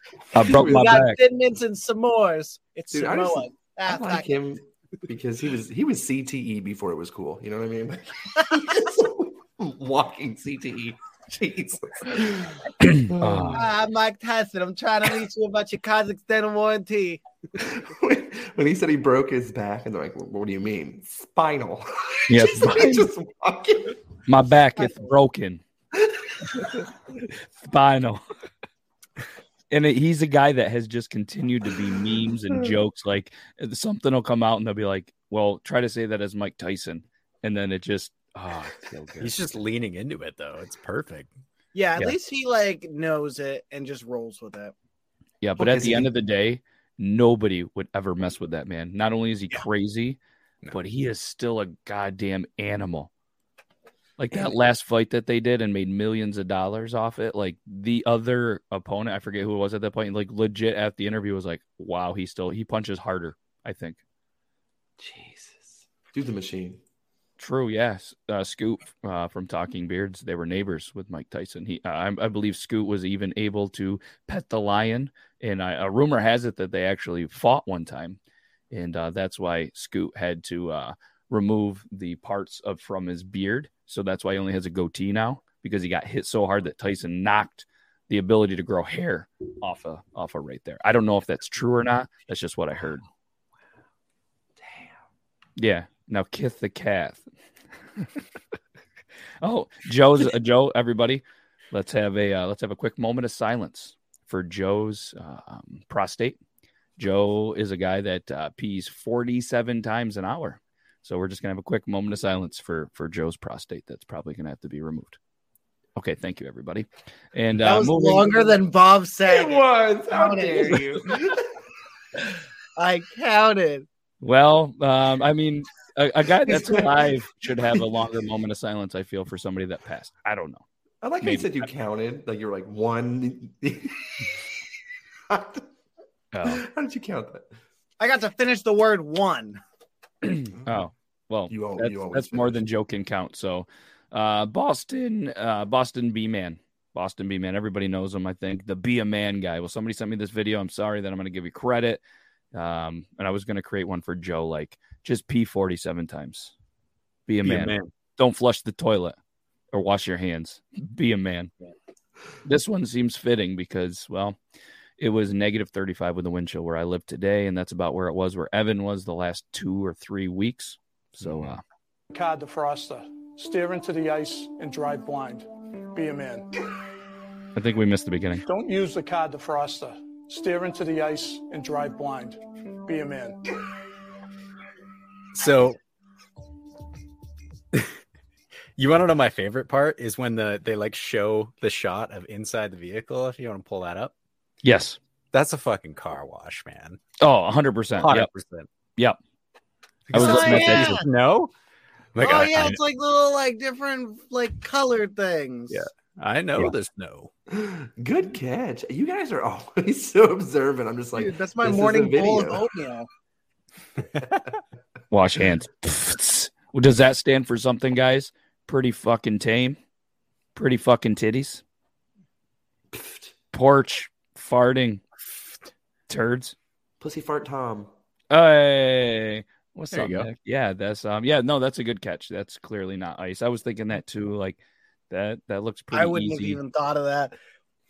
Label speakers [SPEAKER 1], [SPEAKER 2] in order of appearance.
[SPEAKER 1] I broke
[SPEAKER 2] we
[SPEAKER 1] my
[SPEAKER 2] got
[SPEAKER 1] back.
[SPEAKER 2] thin mints and s'mores. It's
[SPEAKER 3] Dude, I just-
[SPEAKER 2] Samoa.
[SPEAKER 3] I
[SPEAKER 2] Ah,
[SPEAKER 3] like
[SPEAKER 2] fuck.
[SPEAKER 3] him because he was he was CTE before it was cool. You know what I mean? Walking CTE. Jesus.
[SPEAKER 1] Oh,
[SPEAKER 2] I'm Mike Tyson. I'm trying to reach you about your Kazakhstan warranty.
[SPEAKER 3] when, when he said he broke his back, and they're like, "What do you mean, spinal?"
[SPEAKER 1] Yeah,
[SPEAKER 3] just, like, just walking.
[SPEAKER 1] My back is broken. Spinal. And it- he's a guy that has just continued to be memes and jokes. Like something will come out and they'll be like, "Well, try to say that as Mike Tyson," and then it just, oh, so good.
[SPEAKER 4] he's just leaning into it though. It's perfect.
[SPEAKER 2] Yeah, at
[SPEAKER 1] Yeah.
[SPEAKER 2] least he like knows it and just rolls with it.
[SPEAKER 1] Yeah, but
[SPEAKER 3] Well,
[SPEAKER 1] at
[SPEAKER 3] 'cause
[SPEAKER 1] the
[SPEAKER 3] he-
[SPEAKER 1] end of the day, nobody would ever mess with that man. Not only is he
[SPEAKER 4] Yeah.
[SPEAKER 1] crazy,
[SPEAKER 4] No.
[SPEAKER 1] but he is still a goddamn animal. Like that last fight that they did and made millions of dollars off it. Like the other opponent, I forget who it was at that point, like legit at the interview was like, wow, he still he punches harder, I think.
[SPEAKER 3] Jesus, do the machine.
[SPEAKER 1] True, yes. Uh, Scoot uh, from Talking Beards, they were neighbors with Mike Tyson. He, uh, I, I believe, Scoot was even able to pet the lion, and I, a rumor has it that they actually fought one time, and uh, that's why Scoot had to uh, remove the parts of from his beard. So that's why he only has a goatee now because he got hit so hard that Tyson knocked the ability to grow hair off of off of right there. I don't know if that's true or not. That's just what I heard. Damn. Yeah. Now Kith the Kath. oh, Joe's uh, Joe. Everybody, let's have a uh, let's have a quick moment of silence for Joe's uh, um, prostate. Joe is a guy that uh, pees forty seven times an hour, so we're just gonna have a quick moment of silence for for Joe's prostate. That's probably gonna have to be removed. Okay, thank you, everybody. And
[SPEAKER 2] That
[SPEAKER 1] uh,
[SPEAKER 2] was
[SPEAKER 1] moving-
[SPEAKER 2] longer than Bob said.
[SPEAKER 3] was.
[SPEAKER 2] How
[SPEAKER 3] How
[SPEAKER 2] dare
[SPEAKER 3] dare you?
[SPEAKER 2] I counted.
[SPEAKER 1] Well, um, I mean, a, a guy that's alive should have a longer moment of silence. I feel for somebody that passed. I don't know.
[SPEAKER 3] I like how you said you counted. Like you were like one. how
[SPEAKER 1] Oh.
[SPEAKER 3] did you count that?
[SPEAKER 2] I got to finish the word one.
[SPEAKER 1] oh well,
[SPEAKER 3] You al-
[SPEAKER 1] that's,
[SPEAKER 3] you always
[SPEAKER 1] that's more than joke can count. So, uh, Boston, uh, Boston B man, Boston B man. Everybody knows him. I think the be a man guy. Well, somebody sent me this video. I'm sorry that I'm going to give you credit. Um, and I was going to create one for Joe, like just pee 47 times. Be a,
[SPEAKER 4] Be a
[SPEAKER 1] man.
[SPEAKER 4] man.
[SPEAKER 1] Don't flush the toilet or wash your hands. Be a man. This one seems fitting because, well, it was negative 35 with the wind chill where I live today, and that's about where it was where Evan was the last two or three weeks. So, uh,
[SPEAKER 5] Card defroster. Steer into the ice and drive blind. Be a man.
[SPEAKER 1] I think we missed the beginning.
[SPEAKER 5] Don't use the card defroster. Steer into the ice and drive blind. Be a man.
[SPEAKER 4] So you want to know my favorite part is when the they like show the shot of inside the vehicle. If you want to pull that up,
[SPEAKER 1] Yes.
[SPEAKER 4] that's a fucking car wash, man.
[SPEAKER 1] Oh, 100%.
[SPEAKER 4] Hundred
[SPEAKER 1] Yep.
[SPEAKER 4] percent.
[SPEAKER 1] Yep. I was
[SPEAKER 2] Oh,
[SPEAKER 1] looking at
[SPEAKER 2] yeah.
[SPEAKER 1] that.
[SPEAKER 4] No, like
[SPEAKER 2] oh
[SPEAKER 4] I,
[SPEAKER 2] yeah,
[SPEAKER 4] I,
[SPEAKER 2] it's like little like different like colored things.
[SPEAKER 4] Yeah. I know
[SPEAKER 1] Yeah.
[SPEAKER 4] there's no.
[SPEAKER 3] Good catch. You guys are always so observant. I'm just like,
[SPEAKER 2] Dude, that's my
[SPEAKER 3] this is a
[SPEAKER 2] morning bowl of
[SPEAKER 3] video.
[SPEAKER 2] oatmeal.
[SPEAKER 1] Wash hands. does that stand for something, guys? Pretty fucking tame. Pretty fucking titties. Porch. Farting. Turds.
[SPEAKER 3] Pussy fart Tom.
[SPEAKER 1] Hey, what's
[SPEAKER 4] There
[SPEAKER 1] up,
[SPEAKER 4] you go.
[SPEAKER 1] Nick? Yeah, that's um, yeah, no, that's a good catch. That's clearly not ice. I was thinking that too. Like that, that looks pretty
[SPEAKER 2] I wouldn't
[SPEAKER 1] easy.
[SPEAKER 2] have even thought of that.